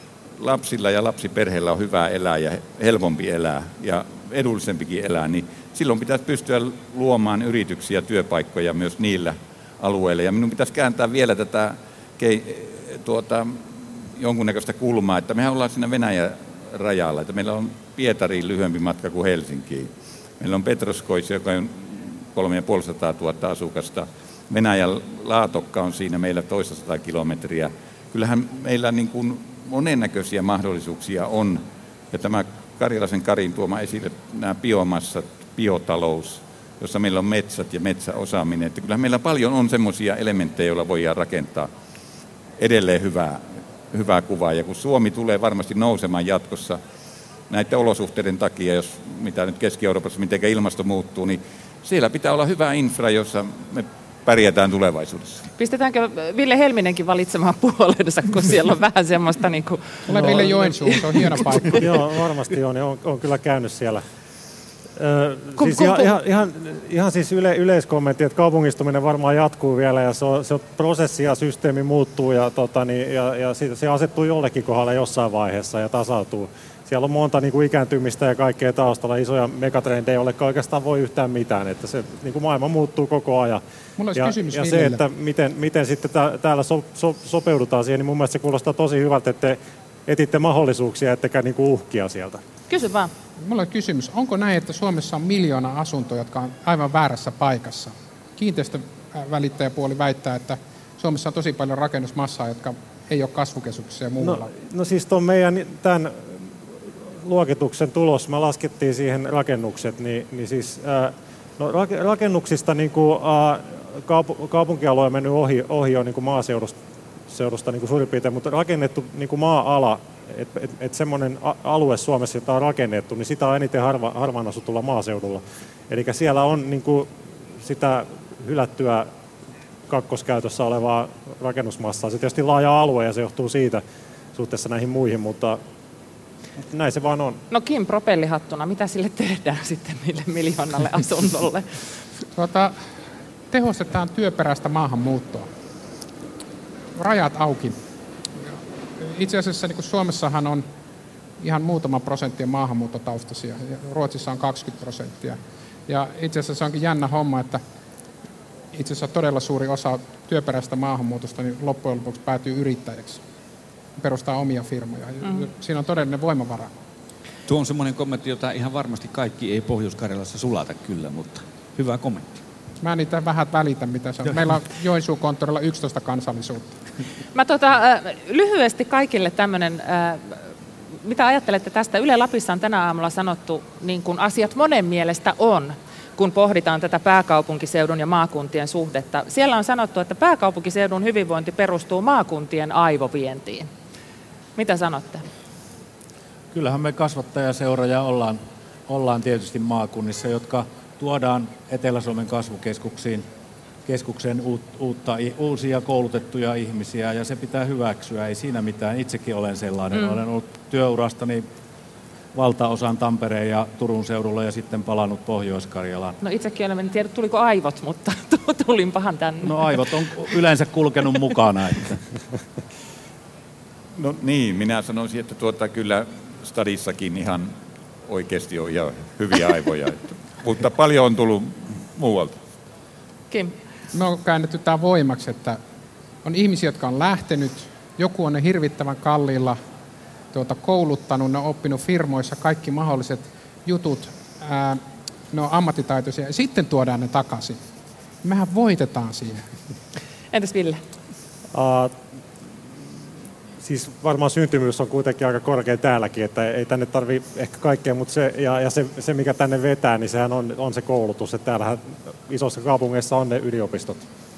lapsilla ja lapsiperheillä on hyvä elää ja helpompi elää ja edullisempikin elää, niin silloin pitäisi pystyä luomaan yrityksiä ja työpaikkoja myös niillä alueilla. Ja minun pitäisi kääntää vielä tätä tuota, jonkunnäköistä kulmaa, että mehän ollaan siinä Venäjän rajalla, että meillä on Pietariin lyhyempi matka kuin Helsinkiin. Meillä on Petroskois, joka on 3500 000 asukasta. Venäjän Laatokka on siinä meillä toista kilometriä. Kyllähän meillä niin kuin monennäköisiä mahdollisuuksia on. Ja tämä Karjalaisen Karin tuoma esille nämä biomassat, biotalous, jossa meillä on metsät ja metsäosaaminen. Että kyllähän meillä paljon on semmoisia elementtejä, joilla voidaan rakentaa edelleen hyvää, hyvää kuvaa. Ja kun Suomi tulee varmasti nousemaan jatkossa näiden olosuhteiden takia, jos mitä nyt Keski-Euroopassa, miten ilmasto muuttuu, niin siellä pitää olla hyvä infra, jossa me pärjätään tulevaisuudessa. Pistetäänkö Ville Helminenkin valitsemaan puolensa, kun siellä on vähän semmoista niin kuin... Ole Ville Joensuu, se on hieno paikka. Joo, varmasti on. On, on kyllä käynyt siellä. Ö, Kun- siis ihan, ihan, ihan, ihan siis yle, yleiskommentti, että kaupungistuminen varmaan jatkuu vielä ja se on, se on prosessi ja systeemi muuttuu ja, tota, niin, ja, ja siitä, se asettuu jollekin kohdalla jossain vaiheessa ja tasautuu. Siellä on monta niin kuin ikääntymistä ja kaikkea taustalla, isoja megatrendejä, joille oikeastaan voi yhtään mitään. Että se, niin kuin maailma muuttuu koko ajan. Mulla olisi ja, kysymys ja se, että miten, miten sitten tää- täällä so, so, sopeudutaan siihen, niin mun mielestä se kuulostaa tosi hyvältä, että te etitte mahdollisuuksia, ettekä niin kuin uhkia sieltä. Kysy vaan. Mulla on kysymys. Onko näin, että Suomessa on miljoona asuntoa, jotka on aivan väärässä paikassa? Kiinteistövälittäjäpuoli väittää, että Suomessa on tosi paljon rakennusmassaa, jotka ei ole kasvukeskuksissa ja muualla. No, no siis tuon meidän tämän luokituksen tulos, me laskettiin siihen rakennukset, niin, niin siis ää, no, rak- rakennuksista niin kuin, ää, kaup- kaupunkialue on mennyt ohi, ohi jo niin kuin maaseudusta seudusta niin kuin suurin piirtein, mutta rakennettu niin kuin maa-ala, että et, et semmoinen alue Suomessa, jota on rakennettu, niin sitä on eniten harva, harvaan asutulla maaseudulla. Eli siellä on niin kuin, sitä hylättyä kakkoskäytössä olevaa rakennusmassaa. Se tietysti laaja alue ja se johtuu siitä suhteessa näihin muihin, mutta, mutta näin se vaan on. No Kim propellihattuna, mitä sille tehdään sitten niille miljoonalle asunnolle? Tuota, tehostetaan työperäistä maahanmuuttoa. Rajat auki. Itse asiassa niin kuin Suomessahan on ihan muutama prosenttia maahanmuuttotaustaisia, ja Ruotsissa on 20 prosenttia. Ja itse asiassa se onkin jännä homma, että itse asiassa todella suuri osa työperäistä maahanmuutosta niin loppujen lopuksi päätyy yrittäjäksi. Perustaa omia firmoja. Mm. Siinä on todellinen voimavara. Tuo on semmoinen kommentti, jota ihan varmasti kaikki ei Pohjois-Karjalassa sulata kyllä, mutta hyvä kommentti. Mä niitä vähän välitän, mitä se on. Meillä on Joensuun konttorilla 11 kansallisuutta. Mä tota, lyhyesti kaikille tämmöinen, mitä ajattelette tästä? Yle Lapissa on tänä aamulla sanottu, niin kuin asiat monen mielestä on, kun pohditaan tätä pääkaupunkiseudun ja maakuntien suhdetta. Siellä on sanottu, että pääkaupunkiseudun hyvinvointi perustuu maakuntien aivovientiin. Mitä sanotte? Kyllähän me kasvattajaseuroja ollaan, ollaan tietysti maakunnissa, jotka tuodaan Etelä-Suomen kasvukeskuksiin keskukseen uut, uutta, uusia koulutettuja ihmisiä ja se pitää hyväksyä, ei siinä mitään. Itsekin olen sellainen. Mm. Olen ollut työurastani valtaosan Tampereen ja Turun seudulla ja sitten palannut Pohjois-Karjalaan. No itsekin olen, en tiedä tuliko aivot, mutta tulinpahan tänne. No aivot on yleensä kulkenut mukana. Että. No niin, minä sanoisin, että tuota, kyllä stadissakin ihan oikeasti on ihan hyviä aivoja. Että, mutta paljon on tullut muualta. Kim. me on käännetty tämä voimaksi, että on ihmisiä, jotka on lähtenyt, joku on ne hirvittävän kalliilla tuota, kouluttanut, ne on oppinut firmoissa kaikki mahdolliset jutut, ää, ne on ammattitaitoisia, ja sitten tuodaan ne takaisin. Mehän voitetaan siihen. Entäs Ville? Uh, siis varmaan syntymyys on kuitenkin aika korkea täälläkin, että ei tänne tarvi ehkä kaikkea, mutta se, ja, ja se, se, mikä tänne vetää, niin sehän on, on se koulutus. Että täällähän isossa kaupungeissa on ne yliopistot,